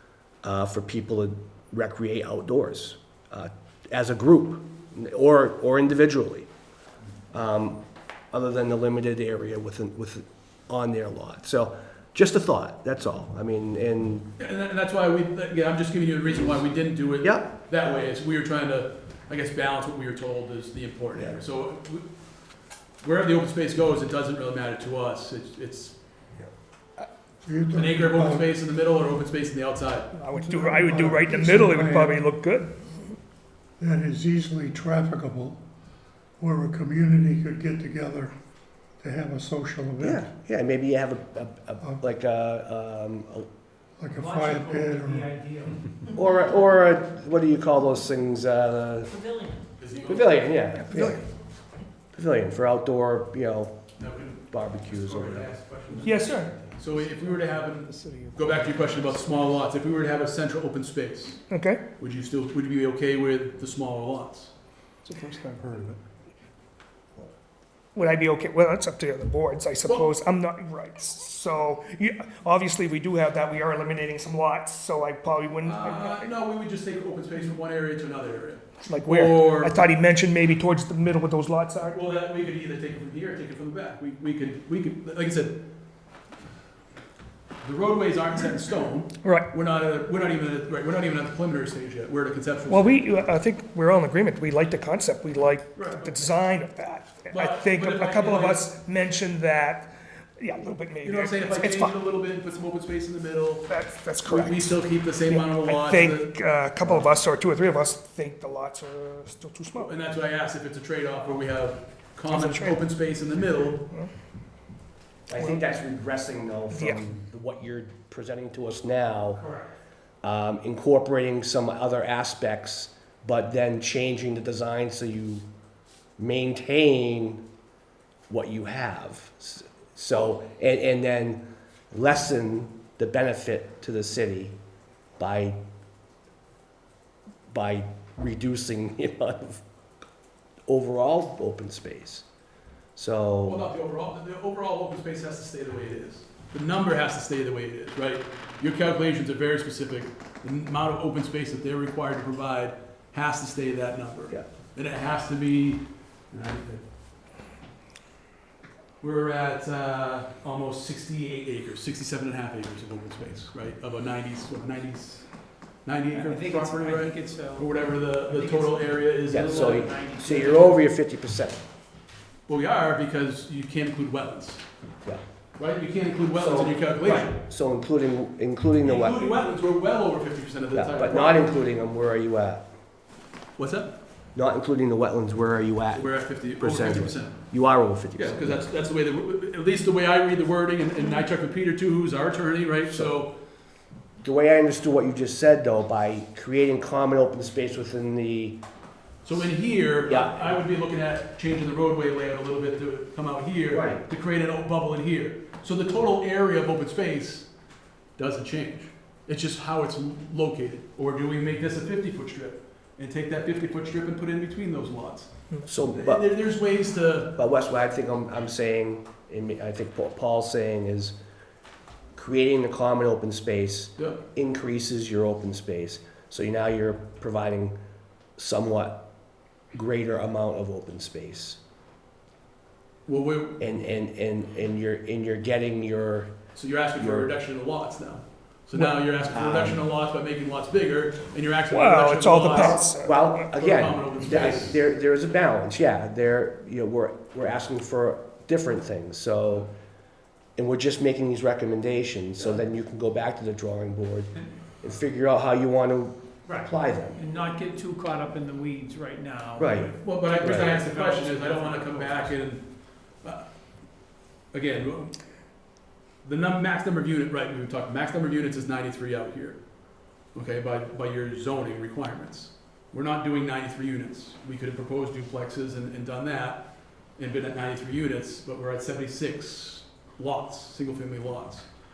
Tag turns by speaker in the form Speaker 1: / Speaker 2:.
Speaker 1: uh, for people to recreate outdoors, uh, as a group, or, or individually um, other than the limited area within, with, on their lot. So just a thought, that's all. I mean, and,
Speaker 2: And that- and that's why we, again, I'm just giving you a reason why we didn't do it
Speaker 1: yeah,
Speaker 2: that way, is we were trying to, I guess, balance what we were told is the important
Speaker 1: Yeah.
Speaker 2: area. So we- wherever the open space goes, it doesn't really matter to us. It's- It's an acre of open space in the middle or open space in the outside.
Speaker 3: I would do, I would do right in the middle, it would probably look good.
Speaker 4: that is easily trafficable, where a community could get together to have a social
Speaker 1: yeah, Oh.
Speaker 4: event,
Speaker 1: yeah, maybe you have a, a- a, like a, um, a-
Speaker 4: like a fire pit
Speaker 1: or,
Speaker 4: or,
Speaker 1: a- or, a- what do you call those things, uh,
Speaker 5: Pavilion.
Speaker 1: pavilion, yeah. Pavilion. Pavilion for outdoor, you know,
Speaker 2: Now, can-
Speaker 1: barbecues or
Speaker 2: sorry, I
Speaker 1: whatever.
Speaker 2: asked a question.
Speaker 3: Yes, sir.
Speaker 2: So if we were to have, an- go back to your question about small lots, if we were to have a central open space,
Speaker 3: Okay.
Speaker 2: would you still, would you be okay with the smaller lots?
Speaker 3: It's the first I've heard of it. Would I be okay, well, that's up to the other boards, I suppose, I'm not, right, so, you, obviously, we do have that, we are eliminating some lots, so I probably wouldn't,
Speaker 2: Uh, no, we would just take open space from one area to another area.
Speaker 3: like where?
Speaker 2: Or-
Speaker 3: I thought he mentioned maybe towards the middle what those lots are.
Speaker 2: Well, that, we could either take it from here or take it from the back. We, we could, we could, like I said, the roadways aren't set in stone.
Speaker 3: Right,
Speaker 2: We're not, at- we're not even, at- right, we're not even at the preliminary stage yet. We're at a conceptual.
Speaker 3: well, we, I think we're all in agreement, we like the concept, we like
Speaker 2: Right.
Speaker 3: the design of that. I
Speaker 2: But-
Speaker 3: think
Speaker 2: but if I could,
Speaker 3: a stage. I think a couple of
Speaker 2: like-
Speaker 3: us mentioned that, yeah, a little bit maybe.
Speaker 2: You know what I'm saying? If I
Speaker 3: It's-
Speaker 2: change
Speaker 3: It's
Speaker 2: it
Speaker 3: fine,
Speaker 2: a little bit, put some open space in the middle,
Speaker 3: that's, that's
Speaker 2: we,
Speaker 3: correct.
Speaker 2: we still keep the same amount of
Speaker 3: I
Speaker 2: lots.
Speaker 3: think uh, a couple of us, or two or three of us, think the lots are still too
Speaker 2: that-
Speaker 3: small.
Speaker 2: And that's why I asked if it's a trade-off where we have common
Speaker 3: It's a trade-
Speaker 2: open space in the middle.
Speaker 1: I think that's regressing though
Speaker 3: Yeah.
Speaker 1: from what you're presenting to us now.
Speaker 2: Correct.
Speaker 1: um, incorporating some other aspects, but then changing the design so you maintain what you have. S- So, and, and then lessen the benefit to the city by, by reducing the amount of overall open space.
Speaker 2: Well,
Speaker 1: So,
Speaker 2: not the overall, the overall open space has to stay the way it is. The number has to stay the way it is, right? Your calculations are very specific. The amount of open space that they're required to provide has to stay that number.
Speaker 1: Yeah.
Speaker 2: And it has to be, we're at, uh, almost sixty-eight acres, sixty-seven and a half acres of open space, right? Of a nineties, what, nineties, ninety acre property, right?
Speaker 6: it's, uh,
Speaker 2: Or whatever the,
Speaker 6: I
Speaker 2: the
Speaker 6: think
Speaker 2: total area is.
Speaker 1: yeah,
Speaker 2: in the
Speaker 1: so,
Speaker 2: lot.
Speaker 1: you- so you're over your fifty percent.
Speaker 2: Well, we are because you can't include wetlands.
Speaker 1: Yeah.
Speaker 2: Right, you can't include wetlands in your calculation.
Speaker 1: So including, including the
Speaker 2: Including
Speaker 1: wetland.
Speaker 2: wetlands, we're well over fifty percent of the
Speaker 1: Yeah,
Speaker 2: entire.
Speaker 1: But not
Speaker 2: property.
Speaker 1: including them, where are you at?
Speaker 2: What's that?
Speaker 1: Not including the wetlands, where are you at?
Speaker 2: We're at fifty, over
Speaker 1: Percentage.
Speaker 2: fifty percent.
Speaker 1: You are over fifty
Speaker 2: Yeah,
Speaker 1: percent.
Speaker 2: because that's, that's the way, the at least the way I read the wording, and, and I checked with Peter too, who's our attorney, right? So,
Speaker 1: The way I understood what you just said, though, by creating common open space within the,
Speaker 2: so in here,
Speaker 1: Yeah.
Speaker 2: I would be looking at changing the roadway layout a little bit to come out here,
Speaker 1: Right.
Speaker 2: to create an open bubble in here. So the total area of open space doesn't change. It's just how it's located. Or do we make this a fifty-foot strip and take that fifty-foot strip and put it in between those lots?
Speaker 1: so, but,
Speaker 2: There, there's ways to,
Speaker 1: but Wes, what I think I'm, I'm saying, and me- I think what Paul's saying is creating the common open space
Speaker 2: yeah,
Speaker 1: increases your open space. So you- now you're providing somewhat greater amount of open space.
Speaker 2: well, we
Speaker 1: And, and, and, and you're, and you're getting your,
Speaker 2: so you're asking for a
Speaker 1: You're- um,
Speaker 2: reduction of lots now. So now you're asking for a reduction of lots by making lots bigger, and you're asking for a
Speaker 3: Well,
Speaker 2: reduction
Speaker 3: it's
Speaker 2: of
Speaker 3: all the
Speaker 2: lots.
Speaker 3: balance.
Speaker 1: Well,
Speaker 2: common
Speaker 1: again,
Speaker 2: open
Speaker 1: th-
Speaker 2: space.
Speaker 1: there, there is a balance, yeah, there, you know, we're, we're asking for different things, so, and we're just making these recommendations, so then you can go back to the drawing board and figure out how you want to
Speaker 6: Right,
Speaker 1: apply them.
Speaker 6: and not get too caught up in the weeds right now.
Speaker 1: Right.
Speaker 2: Well, but I, the reason I
Speaker 1: Right.
Speaker 2: asked the question is, I don't wanna come back and, uh, again, w- the num, max number of unit, right, we were talking, max number of units is ninety-three out here, okay, by, by your zoning requirements. We're not doing ninety-three units, we could have proposed duplexes and, and done that, and been at ninety-three units, but we're at seventy-six lots, single-family lots.